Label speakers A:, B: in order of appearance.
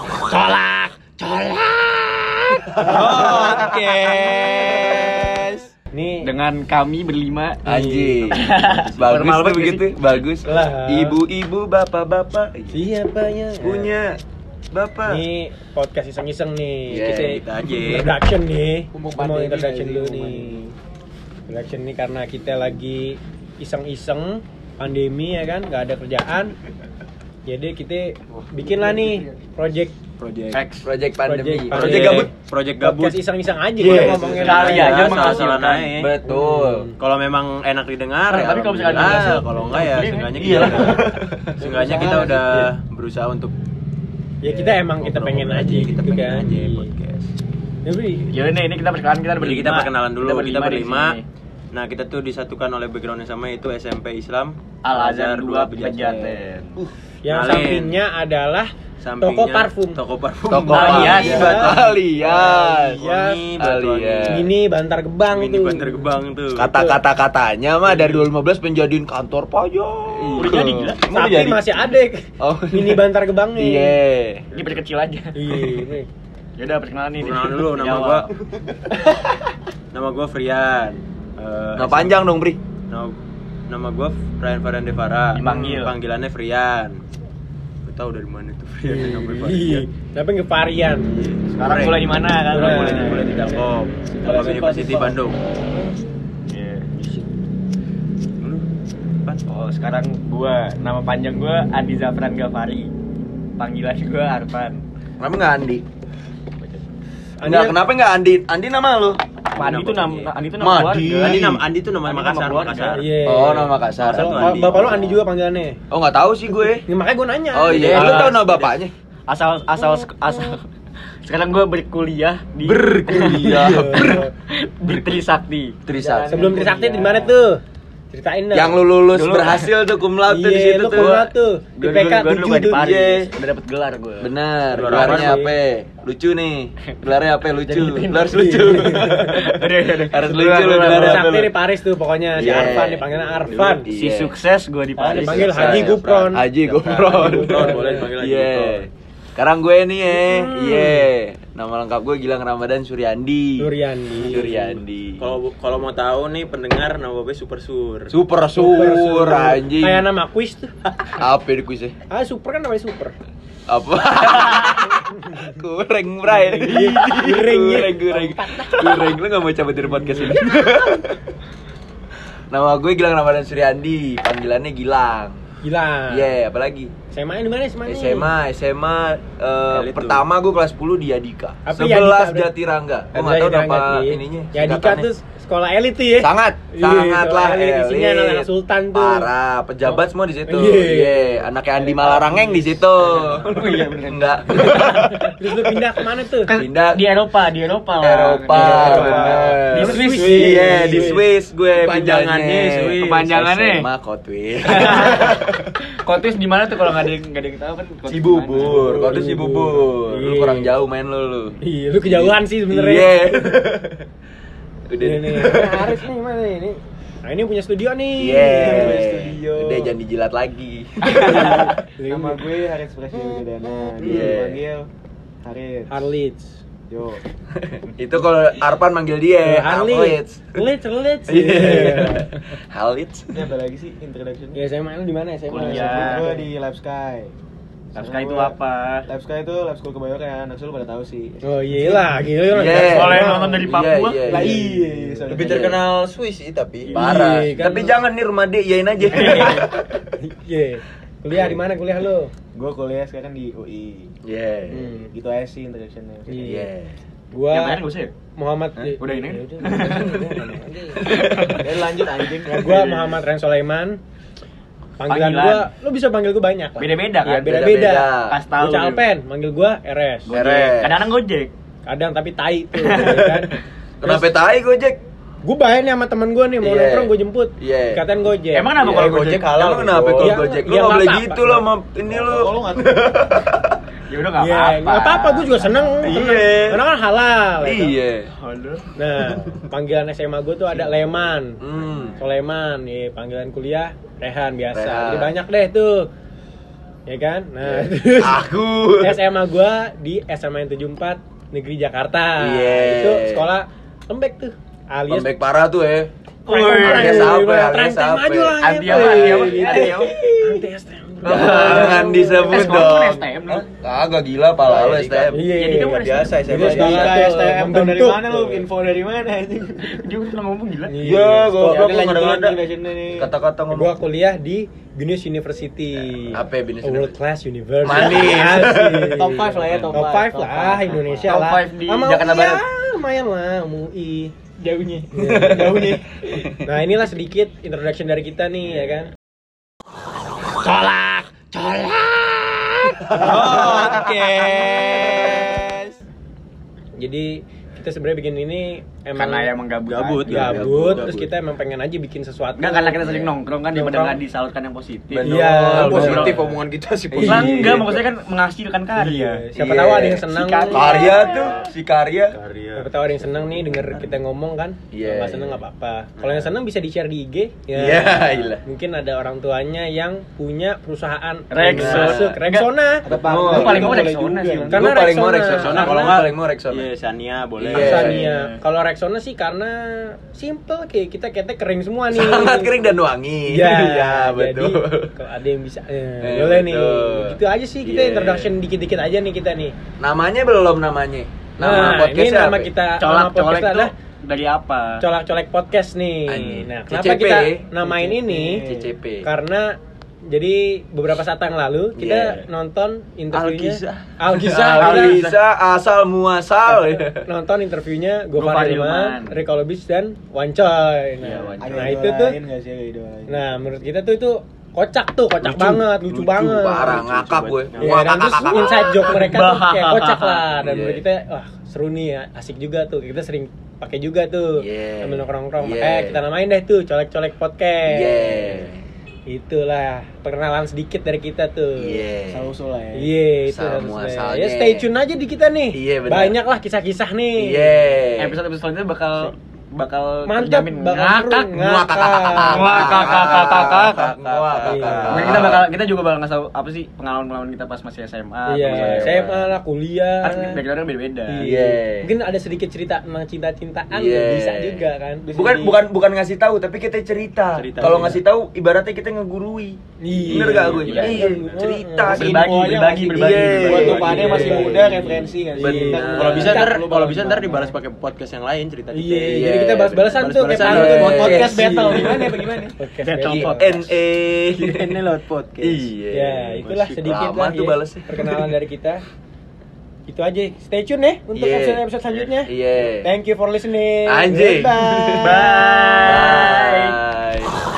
A: Colak, colak. Podcast. Iya. Nih,
B: dengan kami berlima
C: Anjing.
B: Normal
C: Bagus tuh
B: banget
C: begitu, bagus.
A: Lah.
C: Ibu-ibu, bapak-bapak
A: siapanya?
C: punya bapak.
A: Nih podcast iseng-iseng nih.
C: Yeah, Iya, kita aja.
A: Introduction nih.
B: Umum
A: Kita Mau
B: pandemi,
A: introduction
B: jadi
A: dulu
B: umum
A: nih. Introduction nih karena kita lagi iseng-iseng pandemi ya kan, nggak ada kerjaan. Jadi kita bikin lah nih project
C: Project
B: X
D: Project pandemi.
A: Project-
C: Project gabut, Project gabut. Iya,
A: podcast iseng-iseng aja
C: Yes.
A: kita ngomongin apa ya, aja.
B: Karya aja
C: Salah-salah
B: menghasilkan.
C: naik.
D: Betul.
C: Kalau memang enak didengar
B: Nah,
C: ya.
B: tapi kalau misalkan
C: alhamdulillah.
B: nggak hasil,
C: kalau enggak ya
B: beli,
C: seenggaknya
B: iya.
C: kita udah- seenggaknya kita udah
A: Iya.
C: berusaha untuk
A: Ya kita emang kita pengen aja
C: kita
A: gitu kan.
C: pengen aja podcast.
A: Ya, Bri.
B: jadi nih ini kita perkenalan kita
C: Jadi
B: berlima
C: kita perkenalan dulu, kita berlima.
B: di sini.
C: Nah, kita tuh disatukan oleh background yang sama yaitu SMP Islam
B: Al Azhar dua
C: Pejaten.
B: pejaten
A: Yang
C: Nalin.
A: sampingnya adalah toko
C: Sampingnya-
A: parfum.
C: Toko parfum.
D: Toko
C: iya,
B: Alias.
D: Alias.
C: Wangi,
D: Alias.
C: batu wangi.
D: Alias.
A: Mini Bantar Gebang
C: Ini
A: tuh.
C: Bantar Gebang tuh.
D: Kata-kata katanya mah dari 2015 penjadiin kantor pajak.
C: Iya.
B: Udah jadi, gila.
D: Emang
A: Tapi
D: udah jadi?
A: masih ada
D: Oh.
A: Mini Bantar Gebangnya.
D: Iya.
B: ini perkecil aja
A: Iya. Bri.
B: ya udah perkenalan Ya nih
C: Perkenalan dulu nama
B: Nyawa.
C: gua. nama gua Frian. Eh,
D: Nah panjang dong, Bri.
C: Nama, nama gue Ryan Farhan Devara.
B: Dipanggil.
C: Panggilannya Frian. Gue tahu dari mana tuh Frian yang namanya
A: Iya.
C: Frian.
A: Tapi ke varian.
B: sekarang mulai di mana kan
A: Mulai.
C: Mulai mulai di Telkom. Telkom
A: Sumpah,
C: University
A: sumpah.
C: Bandung.
B: Iya.
C: Lu apaan?
B: oh sekarang gua nama panjang gua Adi Zafran Gafari panggilan gua Arfan
D: Kenapa nggak Andi? Enggak,
A: kan-
D: kenapa nggak Andi? Andi nama lu?
B: Andi itu nama Andi itu nama
D: Madi.
B: keluarga
C: Andi nam Andi tuh nama
B: Andi
C: Makassar,
B: keluarga.
C: Makassar.
A: Iya.
D: Oh, nama Makassar.
C: Makassar tuh
A: Ba-
C: Andi.
A: Bapak lu Andi juga panggilannya.
D: Oh, nggak tahu sih gue.
A: Ya, makanya gue nanya.
D: Oh iya,
C: Iya.
D: lu tahu nama bapaknya?
B: asal asal asal sekarang gua berkuliah di
D: Berkuliah.
A: Iya.
B: di Trisakti
D: Trisakti.
A: Sebelum Trisakti di mana tuh? Ceritain dong.
D: Yang lu lulus
B: Dulu-
D: berhasil tuh cum laude di
A: Iya,
D: situ
A: lu
D: tuh.
A: keluar tuh. Di
B: Gue
A: PK
B: dulu, gue dulu
A: 7
B: gak di
A: tuh.
B: Paris,
D: Iya.
B: udah dapet gelar gue
D: Bener,
C: Gelar
D: gelarnya
A: apa sih?
D: apa? Lucu nih. Gelarnya apa? ya? Lucu.
B: Jadi
D: Lu harus lucu. Harus lucu lu
B: Gelar
D: gelarnya apa
A: Sakti
D: lu?
A: di Paris tuh pokoknya si
D: Iya.
A: Arfan dipanggilnya Arfan.
D: Dulu
B: Si
D: Iya.
B: sukses gue di
A: Ah,
B: Paris
A: dipanggil
B: Sukses.
A: Haji Gupron.
D: Haji
C: Haji
D: Gupron.
C: Gupron, boleh dipanggil Haji
D: Iya.
C: Gupron.
D: Sekarang gue nih ya.
A: Hmm.
D: Iya. Nama lengkap gue Gilang Ramadan Suryandi.
A: Suryandi.
D: Suryandi.
C: Kalau kalau mau tahu nih pendengar nama bapaknya Super Sur.
D: Super sur anjing.
A: Kayak nama kuis tuh.
D: Apa di kuisnya?
A: Ah, super kan namanya super.
D: Apa? Kureng bray
A: Kureng, ya.
D: Kureng kureng Kureng Lu gak mau cabut dari podcast ini Nama gue Gilang Ramadan Suryandi Panggilannya Gilang
A: Gila.
D: Iya, apalagi
A: SMA di Ah. mana SMA?
D: SMA, SMA eh,
C: Elit tuh.
D: pertama gue kelas 10 di Yadika.
A: Apa Yadika,
D: 11
A: bro?
D: Jatirangga. Gue enggak tahu apa ininya.
A: Ya Dika
D: singkatannya.
A: tuh sekolah elit tuh ya.
D: Eh, sangat,
A: Iya,
D: sangat lah
A: soalnya di sini
D: elit.
A: anak-anak sultan tuh.
D: Parah, pejabat semua di situ.
A: Iya.
D: Iya, anaknya Andi Malarangeng di situ.
B: iya, bener.
D: Enggak.
A: Terus lu pindah kemana tuh?
B: Kan
D: Pindah
B: Di Eropa, di Eropa lah
D: Eropa,
B: Iya,
A: Eropa.
D: bener.
B: Di Swiss.
D: Iya, di Swiss gue
C: Kepanjangannya
D: pindahnya.
C: Swiss.
B: Kepanjangannya.
D: SMA Kotwis.
B: Kotis di mana tuh kalau nggak ada yang nggak ada yang tahu kan Kotis
D: Cibubur,
B: di
D: kalau itu Cibubur. Lu
A: Iya.
D: kurang jauh main lu lu.
A: Iya, lu kejauhan sih sebenarnya.
D: Iya. Udah
A: Ini
D: nih.
A: nih, ini Aris nih mana nih? Ini- Nah, ini punya studio nih.
D: Iya.
A: Punya Studio.
D: Udah jangan dijilat lagi.
E: Nama gue Haris Presnya
B: Hmm.
E: Wigadana
D: Iya.
E: Nah, Dia dipanggil Haris
A: Harlits.
E: Yo
D: Itu kalau Arpan
A: Eh,
D: manggil dia Halits.
A: Harlits, Harlits.
D: Iya. Halits.
E: Ini apa lagi sih introduction?
B: Iya,
A: Ya SMA lu di mana SMA?
B: Kuliah.
E: Gue di Lab Sky
B: Lab
E: Sama
B: Sky itu
E: gue-
B: apa?
E: Lab Sky itu Lab School Kebayoran Harusnya lu pada tahu sih
A: Oh iya lah, gila.
D: Iya.
B: Sekolah yang Eh, nonton dari
D: Iya,
B: Papua.
D: iya,
E: Lah iya sorry.
D: Lebih terkenal Swiss sih tapi
A: Iya,
D: parah.
A: kan
D: tapi
A: lu-
D: jangan nih rumah dia yain aja.
C: iya,
A: Iya. Kuliah di mana kuliah lu?
E: Gue kuliah sekarang di UI
D: Iya.
A: Hmm.
E: Gitu aja sih introductionnya
A: Iya.
D: Iya.
A: Gua
B: Yang lain nggak usah ya?
A: Muhammad
B: Hah? Udah ini?
A: Ya udah, udah, udah.
E: Dan lanjut anjing Iya,
A: Nah, gua Muhammad Ren Soleiman. Panggilan,
B: Panggilan.
A: gua, lu bisa panggil gua banyak lah.
B: Beda-beda kan?
A: Iya, beda-beda.
D: Beda-beda.
B: Pas tahu. gitu.
A: Bocah Alpen, manggil gua RS.
D: Gua-
B: Gojek. Kadang-kadang Gojek.
A: Kadang tapi tai tuh, ya kan.
D: Kenapa tai Gojek?
A: Gua bayar nih sama teman gua nih mau
D: Iya.
A: nongkrong gua jemput.
D: Iya.
A: Dikatain Gojek.
B: Emang kenapa kalau Gojek?
D: halal? Emang kenapa
A: Iya,
D: kalau Gojek? Lu
A: iya,
D: nggak
A: nggak
D: boleh
A: apa-apa.
D: gitu loh sama ini lu.
E: Kalau lu ngatur
B: Ya udah nggak
A: Iya,
B: apa-apa.
A: nggak apa-apa, gua juga seneng.
D: Iya.
A: seneng. Karena kan halal. ya kan?
D: Iya.
B: Oh,
C: Waduh.
A: Nah, panggilan SMA gue tuh ada
B: Iya.
A: Leman.
D: Hmm.
A: Soleman, ya, panggilan kuliah Rehan biasa.
D: Rehan. Iya.
A: Jadi banyak deh tuh. Ya kan? Nah, terus
D: Ah.
C: Aku.
A: SMA gua di SMA N 74 Negeri Jakarta.
D: Iya.
A: Itu sekolah lembek tuh. Alias
D: Lembek parah tuh ya.
A: Wih,
D: alias apa, ya? alias
A: Rantai
D: apa?
A: maju lah.
B: Anti
A: gitu.
B: apa, anti apa,
A: Gitu. Eh,
B: anti apa?
A: Anti STM.
D: Jangan disebut
B: SKM
D: dong.
A: ya,
B: pun STM dong.
D: Kagak gila pala lu STM.
A: Iya.
B: Jadi kamu
A: Nggak
B: ada
D: biasa
B: STM.
A: Jadi
D: SMA.
A: sekolah
E: Gila,
A: tuh
E: STM iya. tau dari
A: membentuk
E: mana lu?
A: tuh.
E: Info dari mana anjing?
B: Dia udah pernah ngomong gila.
A: Iya.
D: Iya, gua
A: Sekolah-
D: gua kadang ada kata-kata
A: Gua
D: ngomong.
A: kuliah di Binus University.
D: Apa ya Binus
A: World
D: University?
A: Class University.
D: Manis.
A: Asik.
E: Top five lah ya, top
A: Top
E: five.
A: 5
E: Top
A: lah
E: five.
A: Indonesia
B: Top
A: lah.
B: five di
A: Sama
D: Jakarta
A: UI ya,
D: Barat.
A: lumayan lah, MUI.
E: Jauhnya.
A: Jauhnya. nah, inilah sedikit introduction dari kita nih ya kan. Colak, colak. Oke. Jadi kita sebenarnya bikin ini ya emang
B: Karena emang gabut.
C: Gabut.
A: gabut,
C: gabut,
A: terus
C: gabut.
A: kita emang pengen aja bikin sesuatu. Iya.
B: Enggak karena kita sering nongkrong kan daripada
A: Nongkrong.
B: nggak disalurkan yang positif.
A: Bener.
D: Iya,
A: Iya,
D: positif
B: bener.
D: omongan kita sih
B: Iya.
D: positif.
B: enggak maksudnya kan menghasilkan karya.
A: Iya, siapa
D: Iya.
A: tahu ada yang senang.
B: Sikat.
D: Karya tuh, si karya.
C: Karya.
A: Siapa tahu ada yang senang nih denger kita ngomong kan.
D: Iya,
A: Kalau nggak
D: iya.
A: seneng nggak apa-apa. Kalau yang senang bisa di-share di IG. Ya.
D: Iya, iya.
A: Mungkin ada orang tuanya yang punya perusahaan
B: Rexona.
A: Masuk Rexona.
D: Oh,
B: Gua paling mau
E: boleh
B: dari zona
E: juga.
B: sih. Bang.
A: Kan- Karena
D: Gua paling mau
A: Rexona.
D: Rexona, kalau
A: Karena-
D: nggak paling mau Rexona.
C: Iya, Sania boleh.
D: Iya.
A: Perusahaannya. Kalau Rexona sih karena simple kayak kita ketek kering semua nih.
D: Sangat kering dan wangi.
A: Iya,
D: Iya, betul.
A: Jadi, kalau ada yang bisa, eh,
D: Eh,
A: boleh nih.
D: betul.
A: Gitu aja sih kita
D: Iya.
A: introduction dikit-dikit aja nih kita nih.
D: Namanya belum namanya. Nama
A: Nah, ini
D: podcastnya
A: nama
D: apa?
A: kita,
B: Colak
A: nama podcast
B: colek
A: kita
B: tuh
A: adalah
B: dari apa?
A: colak-colek podcast nih.
D: Anjing.
A: Nah, kenapa
D: CCP.
A: kita namain ini?
D: CCP.
A: Karena jadi beberapa saat yang lalu kita
D: Yeah.
A: nonton interviewnya
D: Alkisah.
A: Alkisah kita
D: Alisa asal muasal.
A: nonton interviewnya Gofar
B: Gofar
A: Hilman,
B: Hilman,
A: Rico Lobis dan Wancoy. Nah,
B: Iya, Wancoy.
A: nah itu tuh
E: Gak sih, ada idola lain?
A: nah menurut kita tuh itu kocak tuh, kocak banget, lucu, banget.
D: Parah ngakak gue.
A: Iya, dan terus inside joke mereka tuh kayak kocak lah dan
D: Iya.
A: menurut kita wah seru nih ya, asik juga tuh. Kita sering pakai juga tuh.
D: Iya.
A: Sambil nongkrong-nongkrong.
D: Iya.
A: Makanya kita namain deh tuh colek-colek podcast.
D: Iya.
A: Itulah perkenalan sedikit dari kita tuh.
D: Iya.
E: Sausul lah ya.
A: Iya, itu
D: Asal
A: harus
D: muasalnya.
A: Ya stay tune aja di kita nih.
D: Iya, benar.
A: Banyak lah kisah-kisah nih.
D: Iya.
B: Episode episode selanjutnya bakal bakal
A: Mantap,
B: terjamin
A: bakal
B: ngakak.
A: seru,
D: Ngakak.
A: ngakak.
B: Ngakak, ngakak,
A: Iya.
B: ngakak.
D: Ngakak.
B: Mungkin kita bakal kita juga bakal ngasih tahu apa sih pengalaman-pengalaman kita pas masih SMA.
A: Iya,
B: atau masih
A: saya malah kuliah.
B: Kan backgroundnya beda-beda.
A: Iya.
D: Iya.
A: Mungkin ada sedikit cerita tentang cinta-cintaan
D: Iya.
A: bisa juga kan.
D: Bukan bukan bukan ngasih tahu tapi kita cerita.
C: Cerita.
D: Kalau ngasih tahu ibaratnya kita ngegurui.
A: Iya.
D: Bener gak gue?
B: Iya.
D: Iya, cerita sih.
B: Berbagi,
E: Infonya
B: berbagi,
E: masih-
B: berbagi,
D: Iya.
E: Buat
B: berbagi.
E: lu pada yang masih
A: Iya.
E: muda referensi nggak sih?
D: Bener.
E: Kita-
C: Kalau bisa
A: Kita
C: ntar
E: lu
C: kalau
E: bakal
C: bisa ntar
E: gimana?
C: dibalas pakai podcast yang lain cerita kita.
A: Iya,
D: Iya.
A: jadi kita balas-balasan tuh kayak
C: Balas-balasan.
A: palu tuh
D: Iya.
E: Podcast
D: Iya.
E: battle gimana bagaimana?
A: Podcast
B: Battle
A: battle.
B: podcast.
D: NE.
C: Ini lewat podcast.
D: E. Iya.
A: Ya, itulah
D: Masih
A: sedikit
D: lama
A: lah
D: tuh
A: ya,
D: balesnya.
A: perkenalan dari kita. Itu aja. Stay tune ya untuk
D: Iya.
A: episode-episode selanjutnya.
D: Iya.
A: Thank you for listening.
D: Anjing.
A: Goodbye.